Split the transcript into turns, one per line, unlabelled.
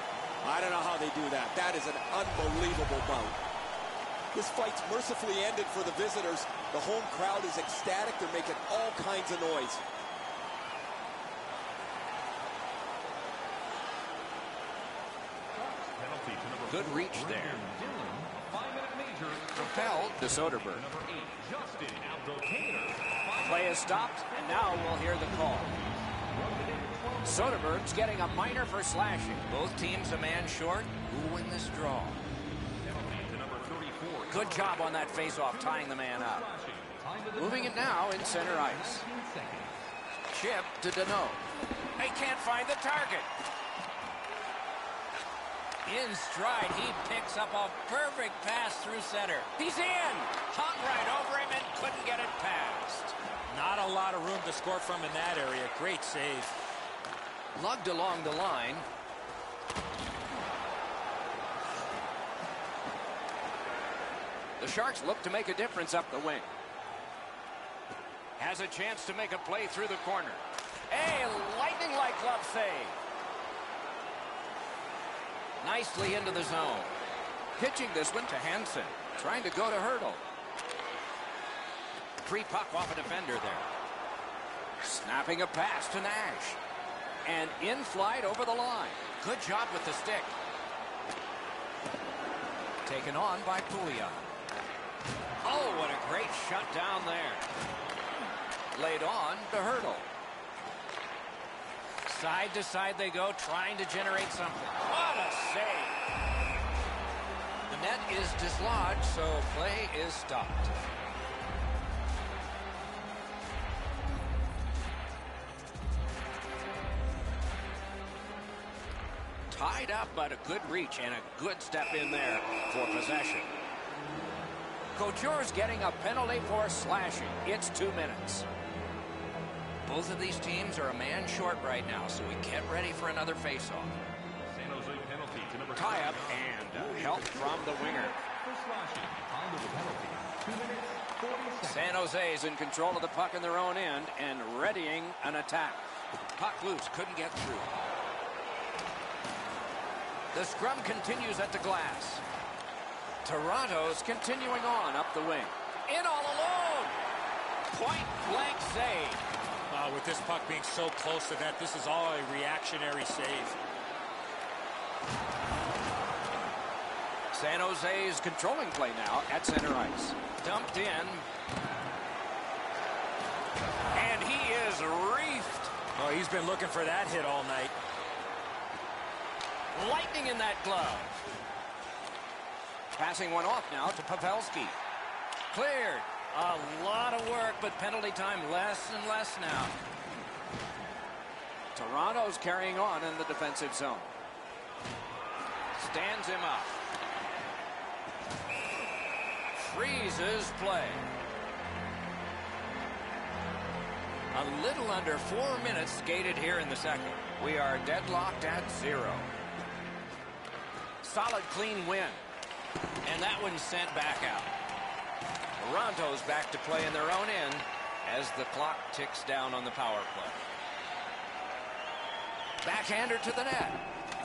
I don't know how they do that. That is an unbelievable bout. This fight's mercifully ended for the visitors. The home crowd is ecstatic. They're making all kinds of noise.
Good reach there. Propelled to Soderberg. Play is stopped, and now we'll hear the call. Soderberg's getting a minor for slashing. Both teams a man short. Who win this draw? Good job on that faceoff, tying the man up. Moving it now in center ice. Chip to Danault. They can't find the target. In stride, he picks up a perfect pass through center. He's in! Hung right over him and couldn't get it past.
Not a lot of room to score from in that area. Great save.
Lugged along the line. The Sharks look to make a difference up the wing. Has a chance to make a play through the corner. A lightning-like glove save. Nicely into the zone. Pitching this one to Hansen. Trying to go to Hertl. Free puck off a defender there. Snapping a pass to Nash. And in flight over the line. Good job with the stick. Taken on by Pouliot. Oh, what a Great shut down there. Laid on to Hertl. Side to side they go, trying to generate something. What a save! The net is dislodged, so play is stopped. Up, but a good reach and a good step in there for possession. Couture's getting a penalty for slashing. It's two minutes. Both of these teams are a man short right now, so we get ready for another faceoff.
San Jose penalty to number
Tie up and uh, help from the winger.
for slashing. On to the penalty. Two minutes, 40 seconds.
San Jose is in control of the puck in their own end and readying an attack. Puck loose, couldn't get through. The scrum continues at the glass. Toronto's continuing on up the wing. In all alone! Point blank save.
Uh, with this puck being so close to that, this is all a reactionary save.
San Jose is controlling play now at center ice. Dumped in. And he is reefed.
Oh, he's been looking for that hit all night.
Lightning in that glove. Passing one off now to Pavelski. Cleared. A lot of work, but penalty time less and less now. Toronto's carrying on in the defensive zone. Stands him up. Freezes play. A little under four minutes skated here in the second. We are deadlocked at zero. Solid, clean win. And that one's sent back out. Toronto's back to play in their own end as the clock ticks down on the power play. Backhander to the net.